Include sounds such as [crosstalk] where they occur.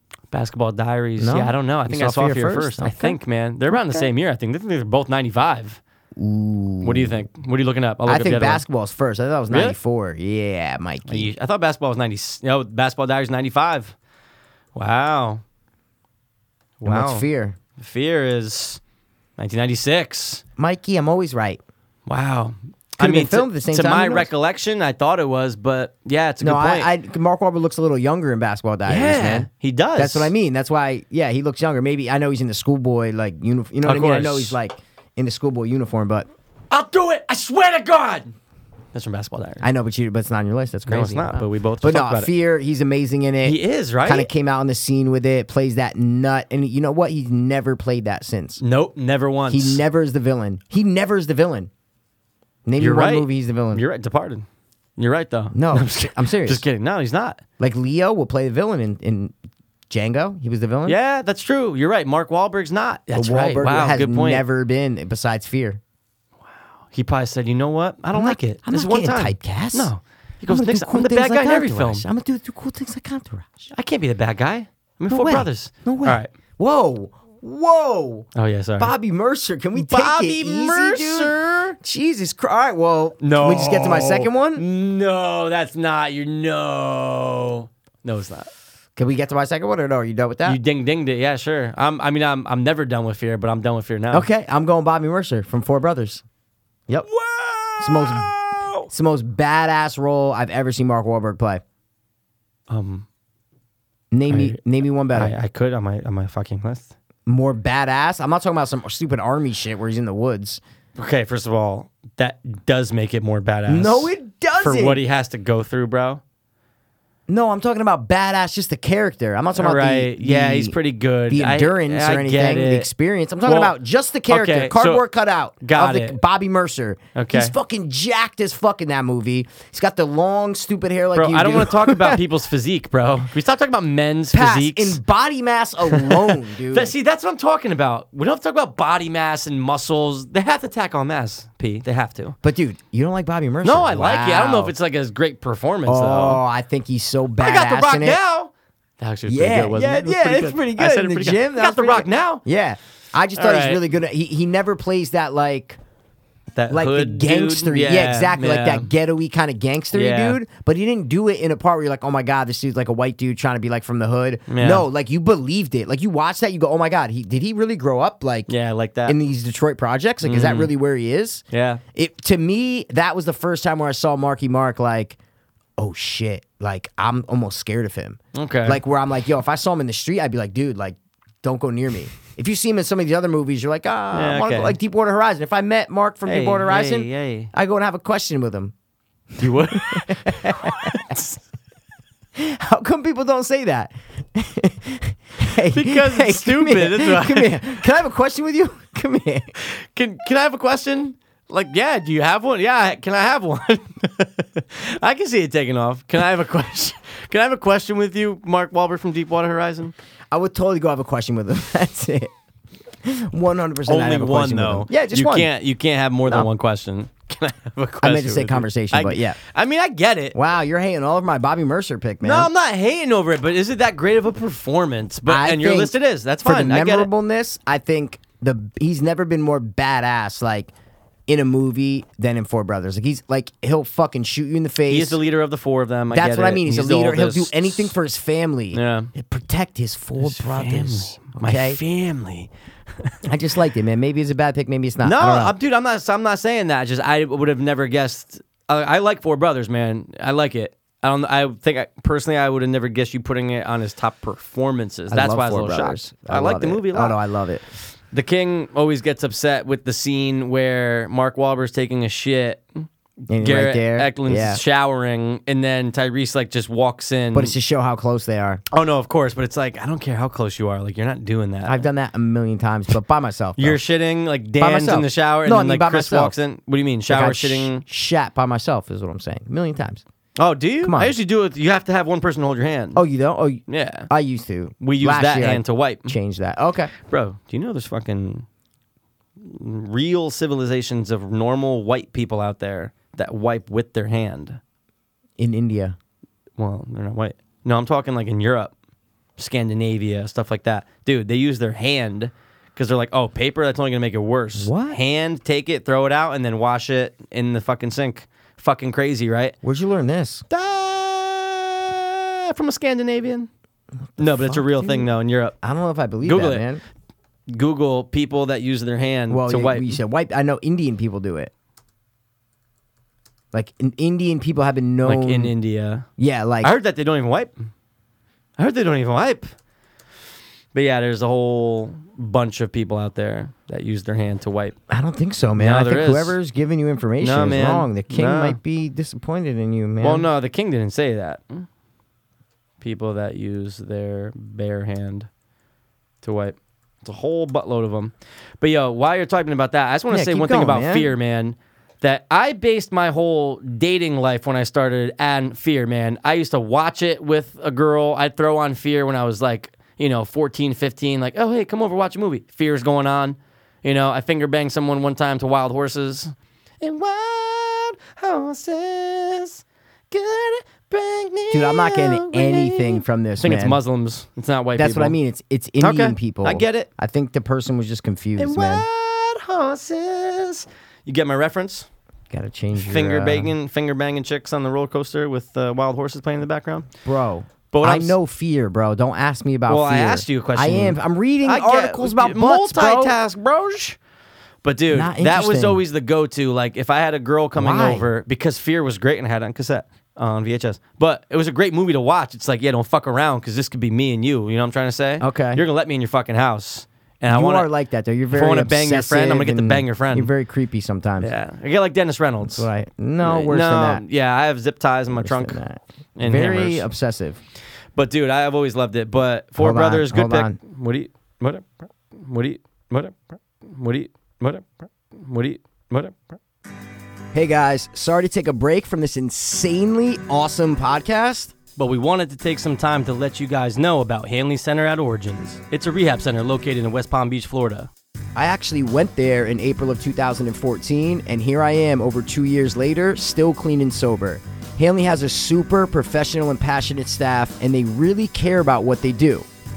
Basketball Diaries. No? Yeah, I don't know. I You think saw I saw Fear Fear, first? first. I Okay. think, man, they're around the same year. I think. I think they're both ninety five. What do you think? What are you looking up? I'll look I up the think other one. basketball's first. I thought it was Really? 94. Yeah, Mikey. You- I thought basketball was ninety. No, Basketball Diaries ninety five. Wow. And Wow. What's fear? Fear is nineteen ninety six. Mikey, I'm always right. Wow. Could've I mean, been filmed to, at the same to time, my who knows? recollection, I thought it was, but yeah, it's a No, good point. I, I Mark Wahlberg looks a little younger in Basketball Diaries, yeah, man. he does. That's what I mean. That's why, yeah, he looks younger. Maybe I know he's in the schoolboy like uniform. You know what Of I mean? I know course. he's like in the schoolboy uniform, but I'll do it. I swear to God. That's from Basketball Diaries. I know, but you, but it's not on your list. That's crazy. No, it's not, Wow. but we both But talked no, about it. fear. He's amazing in it. He is, right? Kind of came out on the scene with it. Plays that nut, and you know what? He's never played that since. nope, never once. He never is the villain. He never is the villain. Name me You're one right. movie he's the villain. You're right. Departed. You're right, though. [laughs] no, I'm, just kidding. serious. Just kidding. No, he's not. Like Leo will play the villain in, in Django. He was the villain. Yeah, that's true. You're right. Mark Wahlberg's not. That's But right. Wahlberg Wow, has good point. never been besides fear. He probably said, "You know what? I don't I'm like not- it. I'm this not is one getting time." typecast. No, he I'm goes, gonna do "Niggas, cool I'm the things bad guy like in every film. Entourage. I'm gonna do, do cool things like Entourage. I can't be the bad guy. I'm in No Four way. Brothers. No way. All right. Whoa. Whoa. Oh yeah, sorry. Bobby Mercer. Can we take Bobby it easy, Mercer? dude? Jesus Christ. All right. Well, No. Can we just get to my second one? No, that's not. You no. No, it's not. Can we get to my second one or no? Are you done with that? You ding dinged it. Yeah, sure. I'm, I mean, I'm, I'm never done with fear, but I'm done with fear now. okay. I'm going Bobby Mercer from Four Brothers. Yep. It's the most, it's the most badass role I've ever seen Mark Wahlberg play. Um, Name me, name me one better. I, I could on my on my fucking list. More badass. I'm not talking about some stupid army shit where he's in the woods. Okay, first of all, that does make it more badass. No, it doesn't. For what he has to go through, bro. No, I'm talking about badass, just the character. I'm not talking All about right. the, yeah, the- he's pretty good. The I- endurance I or get anything, it. the experience. I'm talking Well, about just the character, okay, so- cardboard cutout Got of the it. Bobby Mercer. Okay. he's fucking jacked as fuck in that movie. He's got the long, stupid hair like Bro, you I don't do. want to [laughs] talk about people's physique, bro. Can we stop talking about men's Pass physiques. in body [laughs] mass alone, dude. That- see, that's what I'm talking about. We don't have to talk about body mass and muscles. They have to tack on mass, P. They have to. but dude, you don't like Bobby Mercer? No, I like it. I don't know if Wow. it's like a great performance, Oh, though. I think he's so badass I got the rock in it. now. That actually was pretty Yeah, good, wasn't yeah, it? It was yeah. It's pretty good I said in it the pretty gym. Good. I that got was the pretty rock good. now. Yeah, I just thought he's Alright. really good. At, he he never plays that like. That like hood the dude. gangster. Yeah, exactly. Like yeah. that ghetto-y kind of gangster Yeah. dude. But he didn't do it in a part where you're like, oh my God, this dude's like a white dude trying to be like from the hood. Yeah. No, like you believed it. Like you watched that, you go, oh my God, he did he really grow up like Yeah, like that. in these Detroit projects? Like, is that really where he is? Yeah. It to me, that was the first time where I saw Marky Mark like, oh shit. Like I'm almost scared of him. Okay. Like where I'm like, yo, if I saw him in the street, I'd be like, dude, like, don't go near me. If you see him in some of these other movies, you're like, ah, I Yeah, wanna go, okay. like Deepwater Horizon. If I met Mark from Hey, Deepwater Horizon, hey, hey. I go and have a question with him. [laughs] You would? How come people don't say that? [laughs] hey, Because it's hey, come stupid, here. that's why. Come here. Can I have a question with you? [laughs] Come here. can Can I have a question? Like, yeah, do you have one? Yeah, can I have one? [laughs] I can see it taking off. Can I have a question? [laughs] Can I have a question with you, Mark Wahlberg from Deepwater Horizon? I would totally go have a question with him. [laughs] That's it. One hundred percent. Only one though. Yeah, just you one. can't you can't have more than No. one question. [laughs] Can I have a question? I meant to say with you? conversation, I- but yeah. I mean, I get it. Wow, you're hating all over my Bobby Mercer pick, man. No, I'm not hating over it, but is it that great of a performance? But I and your think list it is. That's for fine. the I get it. memorableness, I think the he's never been more badass like in a movie than in Four Brothers. Like he's like he'll fucking shoot you in the face. He is the leader of the four of them. I That's get what I it. mean. He's, a the leader. He'll do oldest. anything for his family. Yeah. He'll protect his four brothers. Family. Okay. My family. I just liked it, man. Maybe it's a bad pick. Maybe it's not. No, I don't know. I'm, dude, I'm not. I'm not saying that. Just I would have never guessed. I, I like Four Brothers, man. I like it. I don't. I think I, personally, I would have never guessed you putting it on his top performances. I That's love why I was a Four little Brothers. shocked. I, like love the it. movie a Oh lot. no, I love it. The King always gets upset with the scene where Mark Wahlberg's taking a shit. And Mm-hmm. right Garrett there, Eklund's yeah. showering, and then Tyrese like just walks in. But it's to show how close they are. oh no, of course. But it's like I don't care how close you are. Like you're not doing that. I've done that a million times, but by myself. though. You're shitting like Dan's in myself. the shower, and No, I then mean like by Chris myself. walks in. What do you mean Like, shower I've sh- shitting? shat by myself is what I'm saying. A million times. Oh, do you? Come on. I usually do it. You have to have one person hold your hand. Oh, you don't? Oh, you- yeah. I used to. we use Last that year, I hand to wipe. Change that. Okay. Bro, do you know there's fucking real civilizations of normal white people out there that wipe with their hand? In India. Well, they're not white. No, I'm talking like in Europe, Scandinavia, stuff like that. Dude, they use their hand because they're like, oh, paper, that's only going to make it worse. What? Hand, take it, throw it out, and then wash it in the fucking sink. Fucking crazy, right? Where'd you learn this? Ah, from a Scandinavian. No, but it's a fuck, real dude? thing though in Europe. I don't know if I believe Google that, it. man. Google people that use their hand Well, to yeah, wipe. you said wipe. I know Indian people do it. Like in Indian people have been known. Like in India. Yeah, like I heard that they don't even wipe. I heard they don't even wipe. But yeah, there's a whole bunch of people out there that use their hand to wipe. I don't think so, man. No, I there think is. whoever's giving you information No, is man. wrong. The king No. might be disappointed in you, man. Well, no, the king didn't say that. People that use their bare hand to wipe. It's a whole buttload of them. But yo, while you're talking about that, I just want to Yeah, say keep one thing going, about man. fear, man. That I based my whole dating life when I started on fear, man. I used to watch it with a girl. I'd throw on fear when I was like, you know, 14, 15, like, oh, hey, come over, watch a movie. Fear's going on. You know, I finger banged someone one time to Wild Horses. And Wild Horses, gonna bring me. Dude, I'm not getting away. anything from this, I think it's man. Muslims. It's not white That's people. what I mean. It's it's Indian people. I get it. I think the person was just confused, And man. Wild Horses. You get my reference? Gotta change your finger uh, banging, finger banging chicks on the roller coaster with uh, wild horses playing in the background. bro. But what I I'm s- know fear, bro. Don't ask me about Well, I fear. asked you a question. I am. I'm reading I get- articles about butts, bro. multitask, bros. But dude, Not that was interesting. always the go-to. Like if I had a girl coming Why? over, because Fear was great and I had it on cassette on VHS. But it was a great movie to watch. It's like, yeah, don't fuck around because this could be me and you. You know what I'm trying to say? Okay. you're gonna let me in your fucking house, and I You want are like that, though. You're I very. wanna bang your friend, I'm gonna get to obsessive bang your and friend. You're very creepy sometimes. Yeah, I get like Dennis Reynolds. Right? No, worse no, than that. Yeah, I have zip ties in my Worse trunk. than that. and very hammers. obsessive. But dude, I have always loved it. But Four Hold on, Brothers, good hold pick. on. What do you? What? up? What do you? What? up? What do you? What? up? What do you? What? up? Hey guys, sorry to take a break from this insanely awesome podcast. But we wanted to take some time to let you guys know about Hanley Center at Origins. It's a rehab center located in West Palm Beach, Florida. I actually went there in April of 2014, and here I am over two years later, still clean and sober. Hanley has a super professional and passionate staff, and they really care about what they do.